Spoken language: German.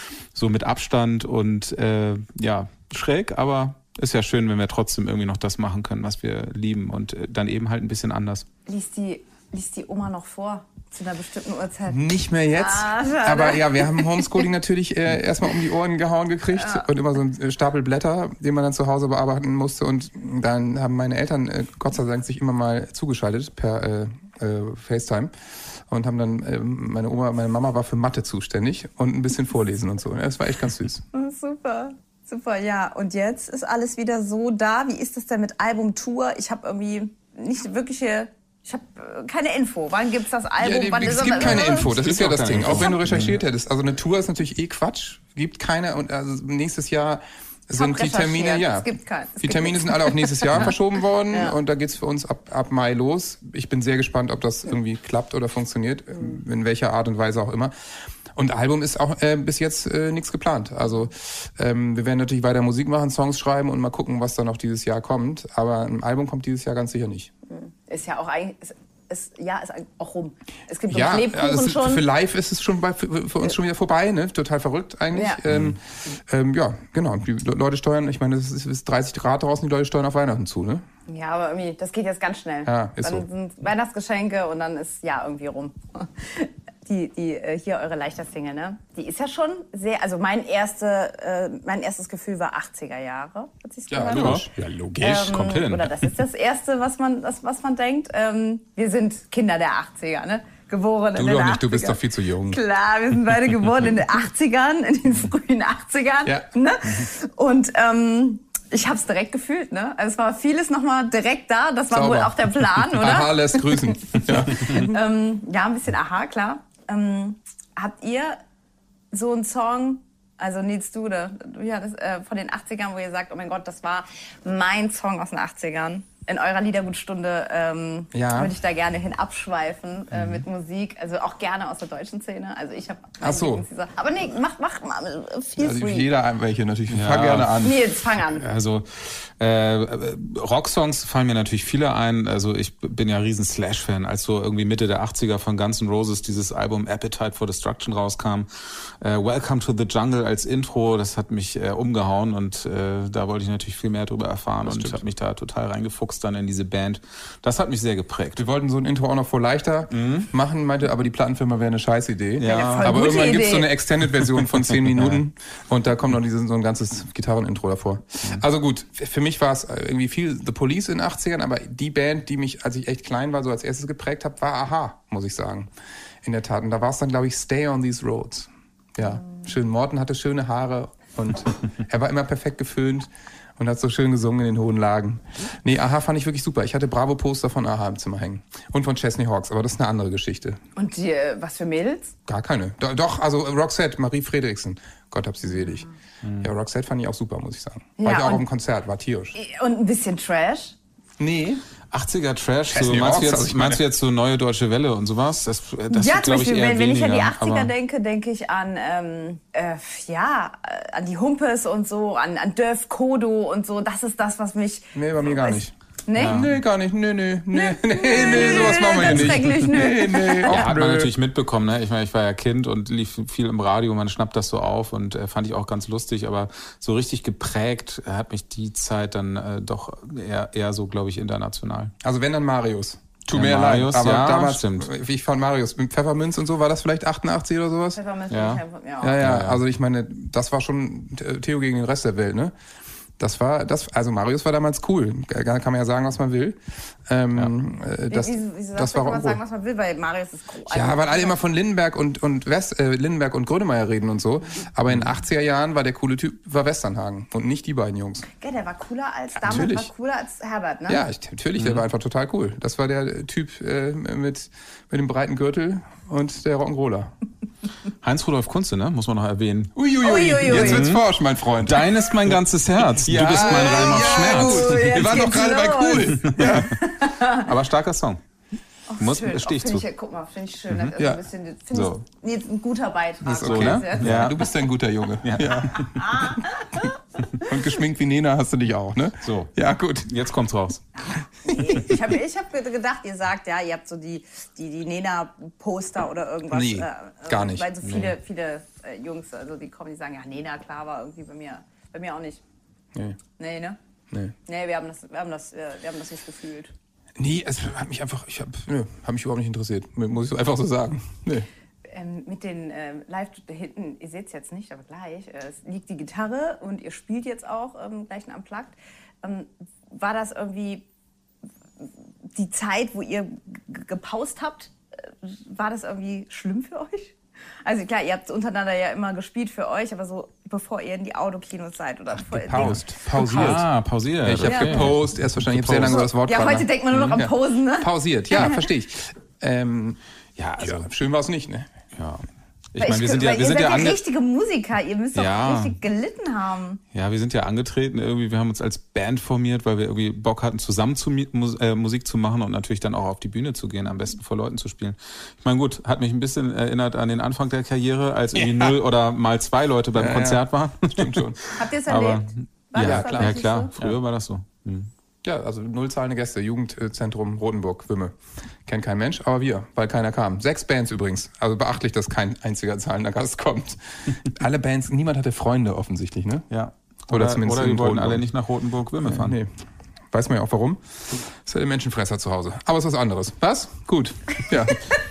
so mit Abstand und äh, ja, schräg, aber ist ja schön, wenn wir trotzdem irgendwie noch das machen können, was wir lieben und äh, dann eben halt ein bisschen anders. Lies die, lies die Oma noch vor zu einer bestimmten Uhrzeit. Nicht mehr jetzt. Ah, schade. aber ja, wir haben Homeschooling natürlich äh, erstmal um die Ohren gehauen gekriegt und immer so einen Stapel Blätter, den man dann zu Hause bearbeiten musste. Und dann haben meine Eltern äh, Gott sei Dank sich immer mal zugeschaltet per äh, äh, FaceTime und haben dann ähm, meine Oma, meine Mama war für Mathe zuständig und ein bisschen vorlesen und so. Es war echt ganz süß. Oh, Super. Super, ja. Und jetzt ist alles wieder so da. Wie ist das denn mit Album-Tour? Ich habe irgendwie nicht wirkliche. Ich habe keine Info. Wann gibt's das Album? Ja, Wann es ist gibt das? keine Info, Es das gibt ist ja auch das keine Ding. Info. Auch wenn du recherchiert hättest. Also eine Tour ist natürlich eh Quatsch, gibt keine und also nächstes Jahr sind die recherchiert, Termine, ja. es gibt keinen, es die gibt Termine nichts. sind alle auf nächstes Jahr verschoben worden Ja. und da geht's für uns ab, ab Mai los. Ich bin sehr gespannt, ob das irgendwie klappt oder funktioniert, ähm, in welcher Art und Weise auch immer. Und Album ist auch äh, bis jetzt äh, nichts geplant. Also ähm, wir werden natürlich weiter Musik machen, Songs schreiben und mal gucken, was dann noch dieses Jahr kommt. Aber ein Album kommt dieses Jahr ganz sicher nicht. Ist ja auch eigentlich. Ist, ist, ja, ist eigentlich auch rum. Es gibt Ja, noch Lebkuchen also es, schon. Äh. für live ist es schon bei, für, für uns schon wieder vorbei, ne? Total verrückt eigentlich. Ja. Ähm, ähm, ja, genau. Die Le- Leute steuern, ich meine, es ist, es ist 30 Grad draußen, die Leute steuern auf Weihnachten zu, ne? Ja, aber irgendwie, das geht jetzt ganz schnell. Ja, ist dann so. sind Weihnachtsgeschenke und dann ist ja irgendwie rum. Die, die äh, hier eure leichter Single, ne? Die ist ja schon sehr, also mein erste, äh, mein erstes Gefühl war 80er Jahre, hat sich's gehört. Ja, logisch, Ähm, kommt hin. Oder das ist das erste, was man, das, was man denkt. Ähm, wir sind Kinder der 80er, ne? Geboren Du in den doch 80ern. nicht, du bist doch viel zu jung. Klar, wir sind beide geboren in den 80ern, in den frühen 80ern. Ja. Ne? Und ähm, ich habe es direkt gefühlt. Ne? Also es war vieles nochmal direkt da. Das war Sauber. wohl auch der Plan, Aha, oder? lässt grüßen. ja. ähm, ja, ein bisschen aha, klar. Ähm, habt ihr so einen Song, also Nils Dude, ja, das, äh, von den 80ern, wo ihr sagt, oh mein Gott, das war mein Song aus den 80ern? in eurer Liedergutstunde ähm, Ja. Mhm. würde ich da gerne hin abschweifen äh, mit Musik. Also auch gerne aus der deutschen Szene. Also ich habe Ach so. Aber nee, mach, mach mal äh, feel Also free. jeder ein welche natürlich. Fang gerne an. Nils, fang an. Also äh, äh, Rocksongs fallen mir natürlich viele ein. Also ich bin ja riesen Slash-Fan. Als so irgendwie Mitte der 80er von Guns N' Roses dieses Album Appetite for Destruction rauskam, äh, Welcome to the Jungle als Intro, das hat mich äh, umgehauen und äh, da wollte ich natürlich viel mehr darüber erfahren und habe mich da total reingefuchst dann in diese Band. Das hat mich sehr geprägt. Wir wollten so ein Intro auch noch vor leichter machen, meinte, aber die Plattenfirma wäre eine Scheißidee. Mhm. Ja, eine voll aber gute irgendwann gibt's so Idee. eine Extended-Version von 10 Minuten und da kommt noch dieses, so ein ganzes Gitarren-Intro davor. Mhm. Also gut, f- für mich war es äh, irgendwie viel The Police in den 80ern, aber die Band, die mich, als ich echt klein war, so als erstes geprägt hat, war Aha, muss ich sagen. In der Tat. Und da war es dann, glaube ich, Stay on These Roads. Ja, schön. Morten hatte schöne Haare und er war immer perfekt geföhnt und hat so schön gesungen in den hohen Lagen. Nee, Aha fand ich wirklich super. Ich hatte Bravo-Poster von Aha im Zimmer hängen. Und von Chesney Hawks, aber das ist eine andere Geschichte. Und die, äh, was für Mädels? Gar keine. Do- Doch, also Roxette, Marie Fredriksen. Gott hab sie selig. Ja, Roxette fand ich auch super, muss ich sagen. War Ja, ich auch und- auf dem Konzert, war tierisch. Und ein bisschen Trash. Nee. 80er Trash, Weiß so, nicht, meinst, Rocks, du also jetzt, ich meinst du meine- jetzt so neue deutsche Welle und sowas? Das, das ja, sind, zum glaube ich, Beispiel, eher wenn, wenn ich an die weniger, 80er aber- denke, denke ich an, ähm, äh, ja, äh, an die Humpes und so, an, an Dörf Kodo und so. Das ist das, was mich. ne? Nee, bei mir gar nicht. Nee? Nee, gar nicht. Nee, nee, nee, nee, nee, sowas machen wir hier ganz nicht. schrecklich, nee, nö. nee, auch Ja, hat man blöd. natürlich mitbekommen. Ne? Ich meine, ich war ja Kind und lief viel im Radio. Man schnappt das so auf und äh, fand ich auch ganz lustig. Aber so richtig geprägt äh, hat mich die Zeit dann äh, doch eher, eher so, glaube ich, international. Also wenn, dann Marius. Tut mir Ja, Marius, leid, aber ja, damals, stimmt. wie ich fand Marius, mit Pfefferminz und so, war das vielleicht 88 oder sowas? Pfefferminz Ja. mit Hemd- Ja, ja. ja, ja. also ich meine, das war schon äh, Theo gegen den Rest der Welt, ne? Das war, das, also Marius war damals cool. G- Kann man ja sagen, was man will. Ähm, äh, das, Wie- wie- Wieso das das war kann man sagen, uncool. was man will, weil Marius ist Also, groß. Ja, weil alle immer von Lindenberg und, und West, äh, Lindenberg und Grönemeyer reden und so. Aber in den 80er Jahren war der coole Typ, war Westernhagen und nicht die beiden Jungs. Gell, der war cooler als, damals natürlich. war cooler als Herbert, ne? Ja, ich, natürlich, der war einfach total cool. Das war der Typ äh, mit, mit dem breiten Gürtel und der Rock'n'Roller. Heinz-Rudolf Kunze, ne? muss man noch erwähnen. Uiuiui, Uiuiui. jetzt wird's forsch, mein Freund. Dein ist mein ganzes Herz. Du bist mein Reim auf Schmerz. gut. Oh, Wir jetzt waren doch geht's gerade bei los. cool. Aber starker Song. Muss, Schön. stehe ich Auch zu. find Ich, guck mal, finde ich schön. Das ist Mhm. Ja. ein bisschen, find So. ich, nee, ein guter Beitrag. Ist So, okay. ne? Ja. Ja. du bist ein guter Junge. Ja. Und geschminkt wie Nena hast du dich auch, ne? So. Ja, gut. Jetzt kommt's raus. Nee, ich habe ich hab ge- gedacht, ihr sagt, ja, ihr habt so die, die, die Nena-Poster oder irgendwas. äh, Nee, gar nicht. Weil so viele, viele äh, Jungs, also die kommen, die sagen, ja, Nena, klar, war irgendwie bei mir, bei mir auch nicht. Nee. Nee, ne? Nee. Nee, wir haben das, wir haben das, äh, wir haben das nicht gefühlt. Nee, es hat mich einfach, ich hab, nö, hat mich überhaupt nicht interessiert. Muss ich so einfach so sagen. Nee. Ähm, mit den ähm, live da hinten, ihr seht es jetzt nicht, aber gleich, äh, es liegt die Gitarre und ihr spielt jetzt auch ähm, gleich ein Unplugged. Ähm, war das irgendwie die Zeit, wo ihr g- gepaust habt? Äh, War das irgendwie schlimm für euch? Also klar, ihr habt untereinander ja immer gespielt für euch, aber so bevor ihr in die Autokinos seid oder bevor ihr- Paust. Pausiert. Äh, Ah, pausiert. Ich habe Okay. gepostet, erst wahrscheinlich, ich habe sehr lange über das Wort Ja, dran- heute denkt man nur noch am Posen, ne? Pausiert, ja, verstehe ich. Ähm, Ja, also, ja, schön war es nicht, ne? ja. Weil Ich meine, wir sind weil ja, wir ihr sind seid ja ja ange richtige Musiker, ihr müsst doch Ja. richtig gelitten haben. Ja, wir sind ja angetreten irgendwie. Wir haben uns als Band formiert, weil wir irgendwie Bock hatten, zusammen zu, mi- Mus äh, Musik zu machen und natürlich dann auch auf die Bühne zu gehen, am besten vor Leuten zu spielen. Ich meine, gut, hat mich ein bisschen erinnert an den Anfang der Karriere, als irgendwie null oder mal zwei Leute beim Konzert waren. Stimmt schon. Habt ihr es Aber erlebt? War ja, das klar. ja, tatsächlich klar. so? Früher war das so. Mhm. Ja, also null zahlende Gäste, Jugendzentrum Rotenburg, Wümme. Kennt kein Mensch, aber wir, weil keiner kam. Sechs Bands übrigens. Also beachtlich, dass kein einziger zahlender Gast kommt. Alle Bands, niemand hatte Freunde offensichtlich, ne? Ja. Oder zumindest Oder die in wollten Rotenburg. alle nicht nach Rotenburg-Wimme fahren. Nee. Weiß man ja auch warum. Ist ja der Menschenfresser zu Hause. Aber es ist was anderes. Was? Gut. Ja.